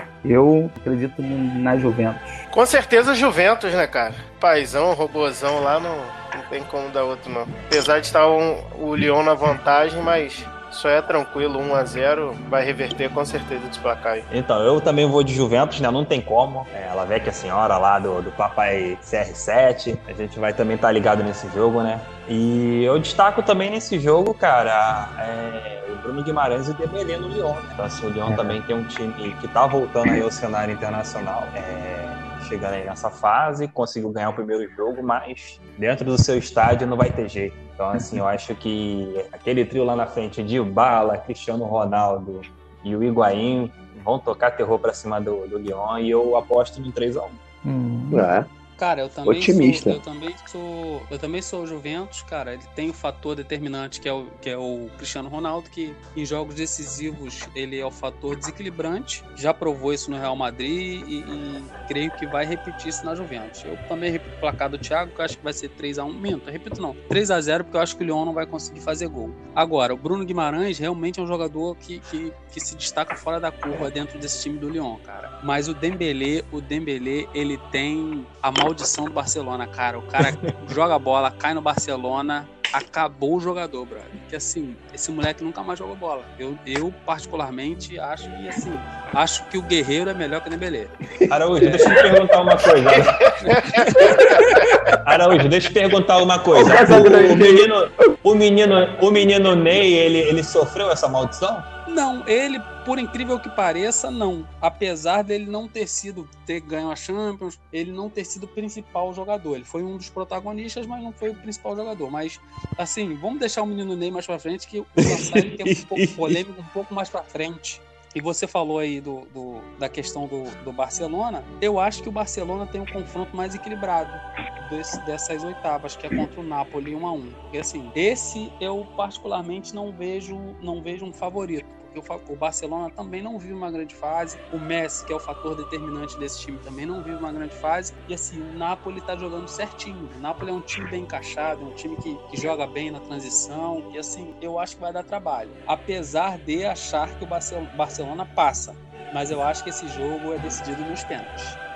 Eu acredito na Juventus. Com certeza Juventus, né, cara? Paizão, robozão lá não, não tem como dar outro, não. Apesar de estar um, o Lyon na vantagem, mas só é tranquilo, 1 a 0 vai reverter com certeza desse placar aí. Então, eu também vou de Juventus, né? Não tem como. É, ela vê que a senhora lá do, do papai CR7. A gente vai também estar tá ligado nesse jogo, né? E eu destaco também nesse jogo, cara, é, o Bruno Guimarães e o Dembélé no Lyon. Né? Então, assim, o Lyon é. também tem um time que tá voltando aí ao cenário internacional. É, chegando aí nessa fase, conseguiu ganhar o primeiro jogo, mas dentro do seu estádio não vai ter jeito. Então, assim, eu acho que aquele trio lá na frente de Bala, Cristiano Ronaldo e o Higuaín vão tocar terror para cima do, do Lyon e eu aposto no 3x1. Hum. É. Cara, eu também Otimista. sou. Eu também sou. Eu também sou o Juventus, cara. Ele tem o fator determinante que é o, que é o Cristiano Ronaldo, que em jogos decisivos ele é o fator desequilibrante. Já provou isso no Real Madrid e, e creio que vai repetir isso na Juventus. Eu também repito o placar do Thiago, que eu acho que vai ser 3x1. Minto, eu repito não. 3x0, porque eu acho que o Lyon não vai conseguir fazer gol. Agora, o Bruno Guimarães realmente é um jogador que, que, que se destaca fora da curva dentro desse time do Lyon, cara. Mas o Dembélé, o Dembélé, ele tem a maldição do Barcelona, cara. O cara joga a bola, cai no Barcelona, acabou o jogador, brother. Que assim, esse moleque nunca mais jogou bola. Eu, eu particularmente acho que assim, acho que o Guerreiro é melhor que o Dembélé. Araújo, deixa eu te perguntar uma coisa. Araújo, deixa eu te perguntar uma coisa. O, o menino, o menino, o menino Ney, ele, ele sofreu essa maldição? Não, ele, por incrível que pareça, não. Apesar dele não ter sido, ter ganho a Champions, ele não ter sido o principal jogador. Ele foi um dos protagonistas, mas não foi o principal jogador. Mas, assim, vamos deixar o menino Ney mais pra frente, que o Lassari tem um pouco polêmico, um pouco mais pra frente. E você falou aí do, do- da questão do, do Barcelona. Eu acho que o Barcelona tem um confronto mais equilibrado desse- dessas oitavas, que é contra o Napoli 1 a 1 Porque assim, esse eu particularmente não vejo, não vejo um favorito. Porque o, Barcelona também não vive uma grande fase. O Messi, que é o fator determinante desse time, também não vive uma grande fase. E assim, o Napoli tá jogando certinho. O Napoli é um time bem encaixado, um time que, que joga bem na transição. E assim, eu acho que vai dar trabalho. Apesar de achar que o Barcel- Barcelona passa. Mas eu acho que esse jogo é decidido nos pênaltis.